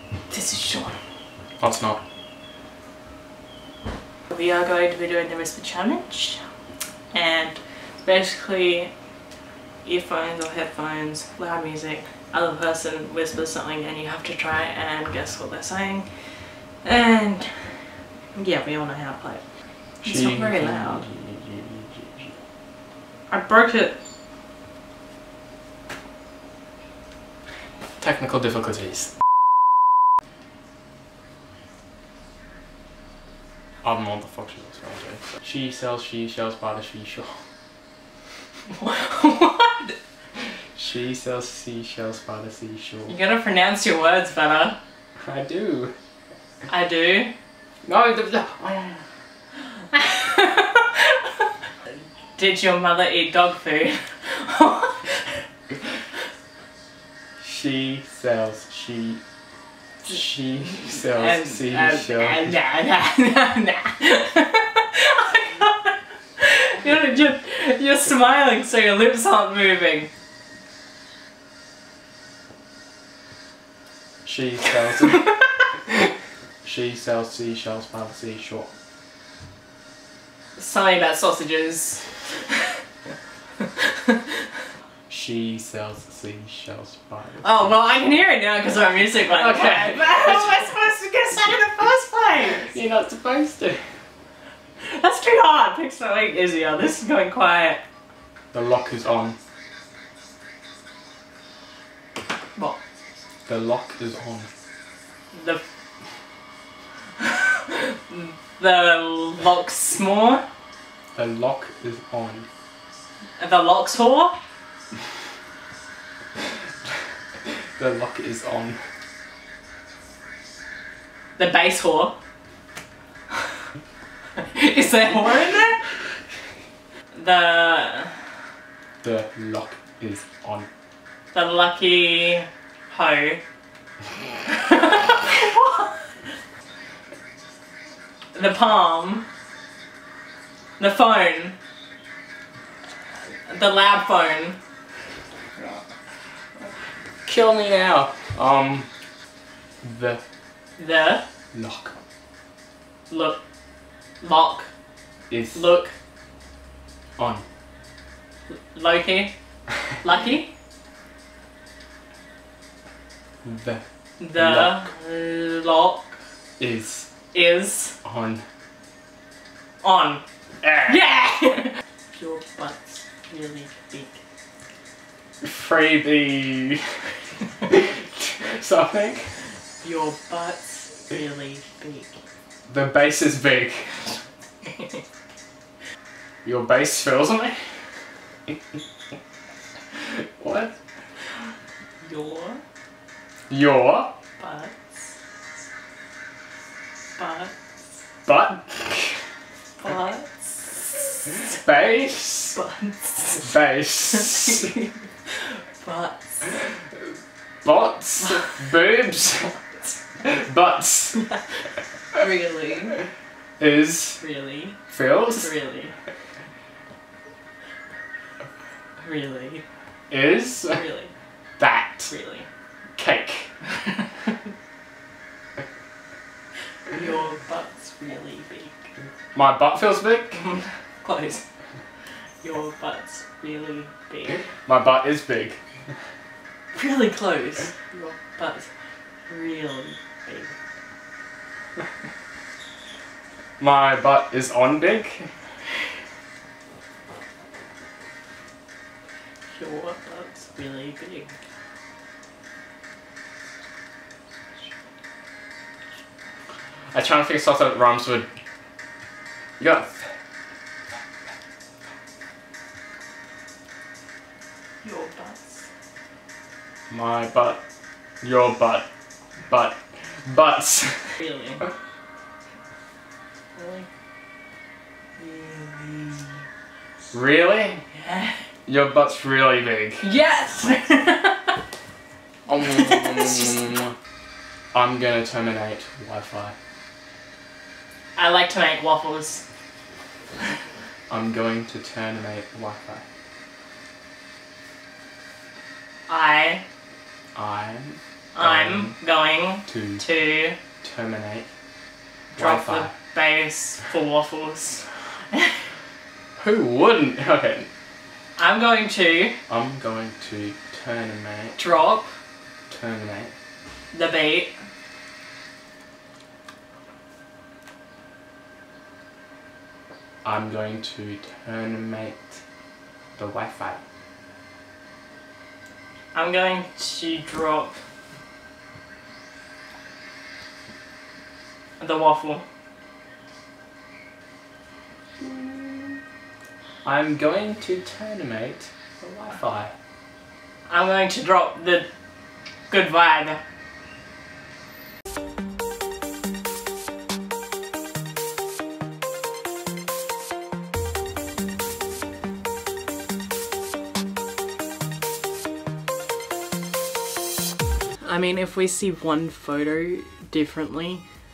This is Sean. That's not. We are going to be doing the whisper challenge and basically earphones or headphones, loud music, other person whispers something and you have to try and guess what they're saying and yeah we all know how to play it. It's not very loud. I broke it. Technical difficulties. I don't know what the fuck she was to say. She sells she shells by the seashore. what? She sells seashells by the seashore. You gotta pronounce your words better. I do. I do. No, the, the, oh, Did your mother eat dog food? she sells she she sells And- seashells. and- nah, nah, nah, nah. you're, you're, you're smiling so your lips aren't moving. She sells She sells seashells by the seashore. Something about sausages. She sells seashells by the Oh, well, I can hear it now because of our music went. Okay. But how am I supposed to guess that in the first place? You're not supposed to. That's too hard. Pick something easier. This is going quiet. The lock is on. What? The lock is on. The. the locks more? The lock is on. The locks whore? The lock is on. The base whore? is there whore in there? The. The lock is on. The lucky hoe. the palm. The phone. The lab phone. Kill me now. Um. The The lock look lock is look on. Loki. Lucky. The The Lock. lock is is on. on. Yeah! Your butt's really big. Freebie. Something. Your butt's really big. The base is big. Your base fills me. what? Your Your butt's butt butt butts base butts base butts. Bots boobs? Butts? Really? Is really? Fills really? Really? Is really? that really? cake. your butt's really big. My butt feels big. close. Your butt's really big. My butt is big. really close your butt's really big My butt is on big. your butt's really big I'm trying to figure stuff that rhymes with. You got. My butt. Your butt. Butt. Butts. really really really Really? yeah Your butt's really big. yes Um, I'm gonna terminate Wi-Fi. I like to make waffles. I'm going to terminate Wi-Fi. I I'm I'm going to to terminate drop Wi-Fi. the bass for waffles. Who wouldn't? Okay. I'm going to I'm going to terminate drop terminate the beat I'm going to terminate the Wi-Fi. I'm going to drop the waffle. I'm going to terminate the Wi-Fi. I'm going to drop the good vibe. I mean, if we see one photo differently,